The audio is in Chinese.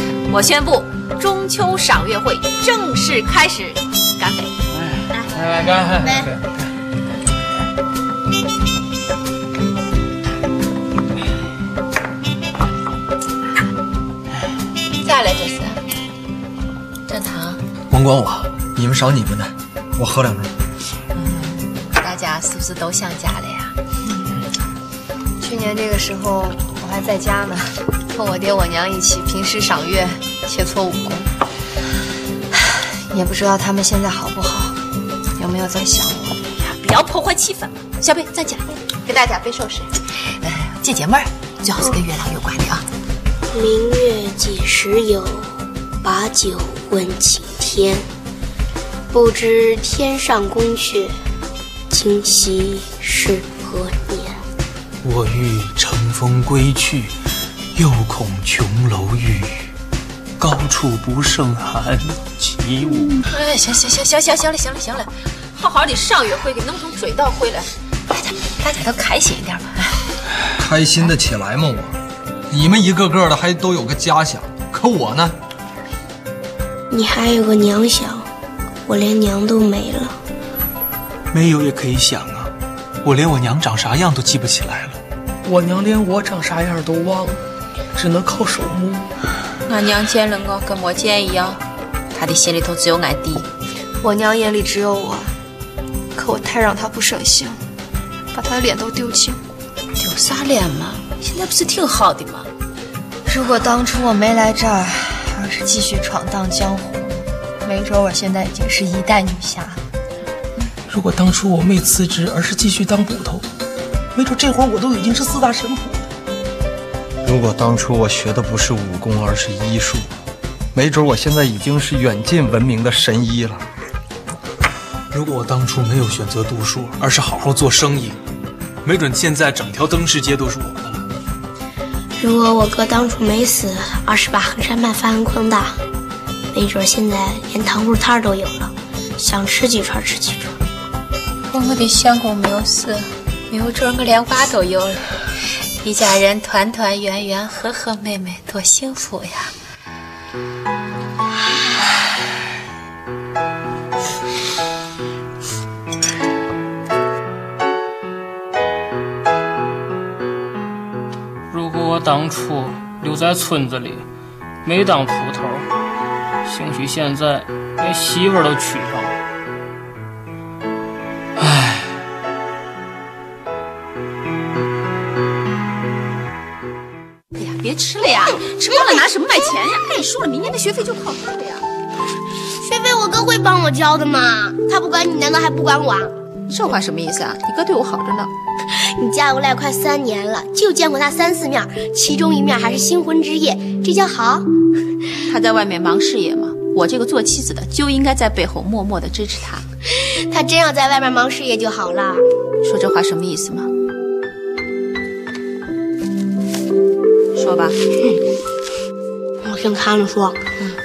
我宣布，中秋赏月会正式开始，干杯！来来干！再来这次，啊正堂，甭管我，你们赏你们的，我喝两盅。大家是不是都想家了呀？嗯去年这个时候我还在家呢，和我爹我娘一起平时赏月、切磋武功，唉也不知道他们现在好不好，有没有在想我？哎不要破坏气氛。小贝站起来，给大家背首诗：姐姐们儿最好是跟月亮有关的啊。明月几时有？把酒问青天。不知天上宫阙，今夕是何年？我欲乘风归去，又恐琼楼玉宇，高处不胜寒。起舞，哎，行行行行行行了行了行了，好好的赏月会给弄成追悼会了，大家大家都开心一点吧。开心的起来嘛我，你们一个个的还都有个家想，可我呢？你还有个娘想，我连娘都没了。没有也可以想啊，我连我娘长啥样都记不起来了。我娘连我长啥样都忘了，只能靠手摸。俺娘见了我跟没见一样，她的心里头只有俺弟。我娘眼里只有我，可我太让她不省心，把她的脸都丢尽。丢啥脸嘛？现在不是挺好的吗？如果当初我没来这儿，而是继续闯荡江湖，没准我现在已经是一代女侠。如果当初我没辞职，而是继续当捕头，没准这会儿我都已经是四大神捕了。如果当初我学的不是武功，而是医术，没准我现在已经是远近闻名的神医了。如果我当初没有选择读书，而是好好做生意，没准现在整条灯市街都是我的了。如果我哥当初没死，而是把衡山卖发扬光大，没准现在连糖葫芦摊儿都有了，想吃几串吃几串。我的相公没有死，没准我连娃都有了，一家人团团圆圆、和和美美，多幸福呀！如果我当初留在村子里，没当捕头，兴许现在连媳妇儿都娶上了。哎呀，别吃了呀，吃光了拿什么买钱呀？看你输了，明年的学费就考到了呀。学费我哥会帮我交的嘛，他不管你，难道还不管我？这话什么意思啊？你哥对我好着呢。你嫁过来快三年了，就见过他三四面，其中一面还是新婚之夜，这叫好？他在外面忙事业嘛，我这个做妻子的就应该在背后默默的支持他。他真要在外面忙事业就好了。说这话什么意思嘛？说吧，我听他们说，嗯